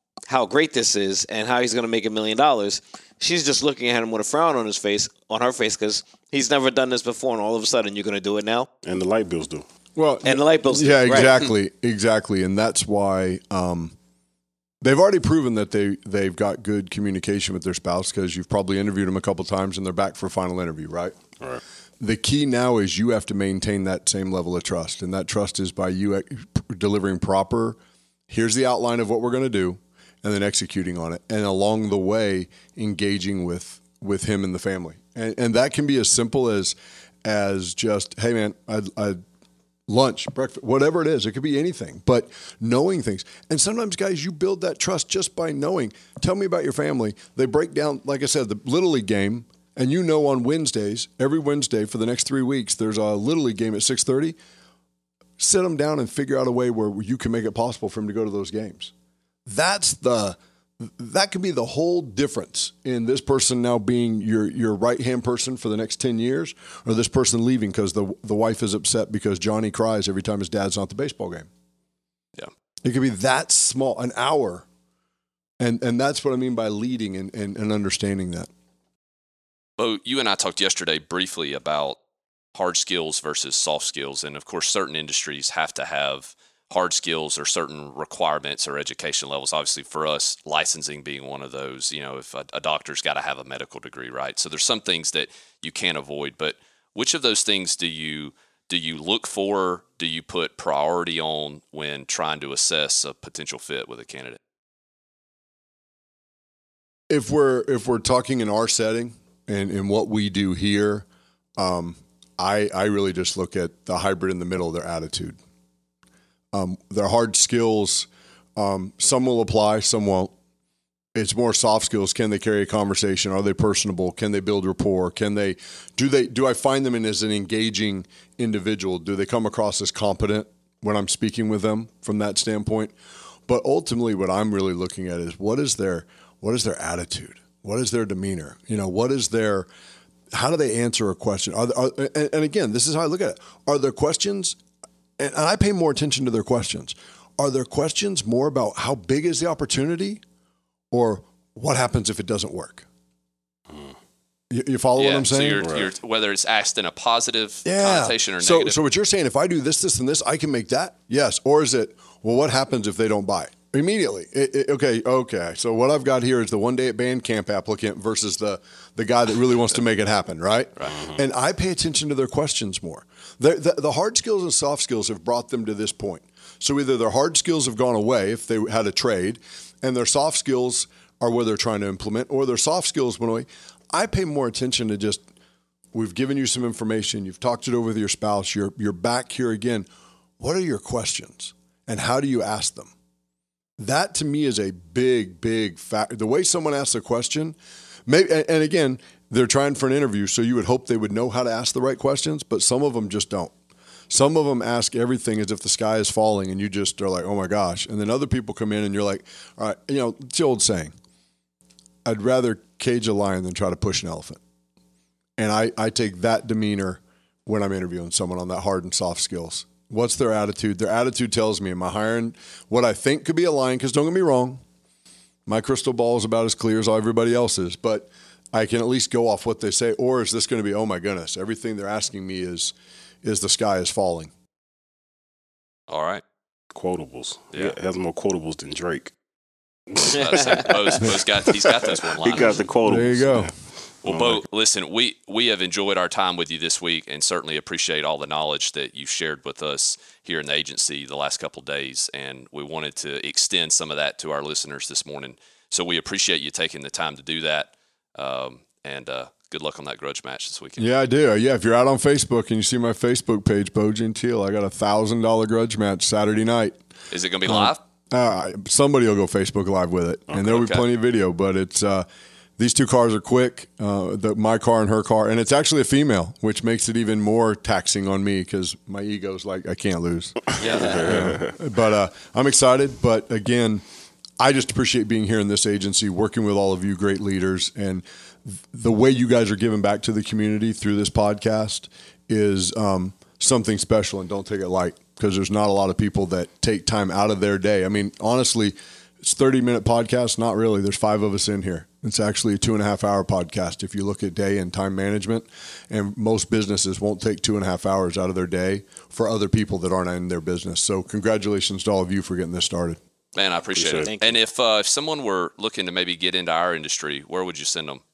how great this is and how he's going to make a million dollars, she's just looking at him with a frown on his face, on her face, because he's never done this before, and all of a sudden you're going to do it now. and the light bills do. Well, And the light bills. Yeah, right. exactly, exactly, and that's why um, they've already proven that they they've got good communication with their spouse because you've probably interviewed them a couple times and they're back for a final interview, right? All right. The key now is you have to maintain that same level of trust, and that trust is by you delivering proper. Here's the outline of what we're going to do, and then executing on it, and along the way engaging with with him and the family, and, and that can be as simple as as just, hey man, I. I lunch, breakfast, whatever it is. It could be anything, but knowing things. And sometimes, guys, you build that trust just by knowing. Tell me about your family. They break down, like I said, the Little League game, and you know on Wednesdays, every Wednesday for the next three weeks, there's a Little League game at 6.30. Sit them down and figure out a way where you can make it possible for them to go to those games. That's the that could be the whole difference in this person now being your your right hand person for the next ten years, or this person leaving because the the wife is upset because Johnny cries every time his dad's not at the baseball game. Yeah. It could be that small, an hour, And and that's what I mean by leading and, and, and understanding that. Bo, you and I talked yesterday briefly about hard skills versus soft skills. And of course, certain industries have to have hard skills or certain requirements or education levels. Obviously, for us, licensing being one of those, you know, if a, a doctor's got to have a medical degree, right? So there's some things that you can't avoid. But which of those things do you do you look for? Do you put priority on when trying to assess a potential fit with a candidate? If we're if we're talking in our setting and in what we do here, um, I I really just look at the hybrid in the middle, of their attitude, um, their hard skills. Um, some will apply, some won't. It's more soft skills. Can they carry a conversation? Are they personable? Can they build rapport? Can they do they do I find them in as an engaging individual? Do they come across as competent when I'm speaking with them from that standpoint? But ultimately, what I'm really looking at is what is their what is their attitude? What is their demeanor? You know, what is their how do they answer a question? Are, are and, and, again, this is how I look at it. Are there questions? And, and I pay more attention to their questions. Are their questions more about how big is the opportunity, or what happens if it doesn't work? You, you follow yeah, what I'm saying? So you're, you're, whether it's asked in a positive connotation or so, negative. So what you're saying, if I do this, this, and this, I can make that? Yes. Or is it, well, what happens if they don't buy? Immediately. It, it, okay, okay. So what I've got here is the one day at band camp applicant versus the the guy that really wants to make it happen, right? right. And I pay attention to their questions more. The, the, hard skills and soft skills have brought them to this point. So either their hard skills have gone away if they had a trade, and their soft skills are where they're trying to implement, or their soft skills went away. I pay more attention to just we've given you some information, you've talked it over with your spouse, you're you're back here again. What are your questions, and how do you ask them? That to me is a big, big fact. The way someone asks a question, maybe, and again, they're trying for an interview, so you would hope they would know how to ask the right questions, but some of them just don't. Some of them ask everything as if the sky is falling, and you just are like, "Oh my gosh!" And then other people come in, and you're like, "All right, you know, it's the old saying: I'd rather cage a lion than try to push an elephant." And I, I take that demeanor when I'm interviewing someone on that hard and soft skills. What's their attitude? Their attitude tells me, am I hiring what I think could be a lion? Because don't get me wrong, my crystal ball is about as clear as everybody else's, but I can at least go off what they say. Or is this going to be, oh my goodness, everything they're asking me is, is the sky is falling. All right. Quotables. Yeah. He has more quotables than Drake. Bo's, Bo's got, he's got those one He got the quotables. There you go. Yeah. Well, oh Bo, listen, we, we have enjoyed our time with you this week and certainly appreciate all the knowledge that you've shared with us here in the agency the last couple days. And we wanted to extend some of that to our listeners this morning. So we appreciate you taking the time to do that. Um, and uh, good luck on that grudge match this weekend. Yeah, I do. Yeah, if you're out on Facebook and you see my Facebook page, Bo Gentile, I got a thousand dollar grudge match Saturday night. Is it going to be live? Uh, somebody will go Facebook Live with it, okay, and there'll be okay. plenty of video. But it's uh, these two cars are quick, uh, the, my car and her car, and it's actually a female, which makes it even more taxing on me because my ego's like I can't lose. yeah, yeah. but uh, I'm excited. But again, I just appreciate being here in this agency, working with all of you great leaders, and the way you guys are giving back to the community through this podcast is um, something special. And don't take it light because there's not a lot of people that take time out of their day. I mean, honestly, it's 30 minute podcast. Not really. There's five of us in here. It's actually a two and a half hour podcast if you look at day and time management. And most businesses won't take two and a half hours out of their day for other people that aren't in their business. So, congratulations to all of you for getting this started. Man, I appreciate, appreciate it. it. And if uh, if someone were looking to maybe get into our industry, where would you send them?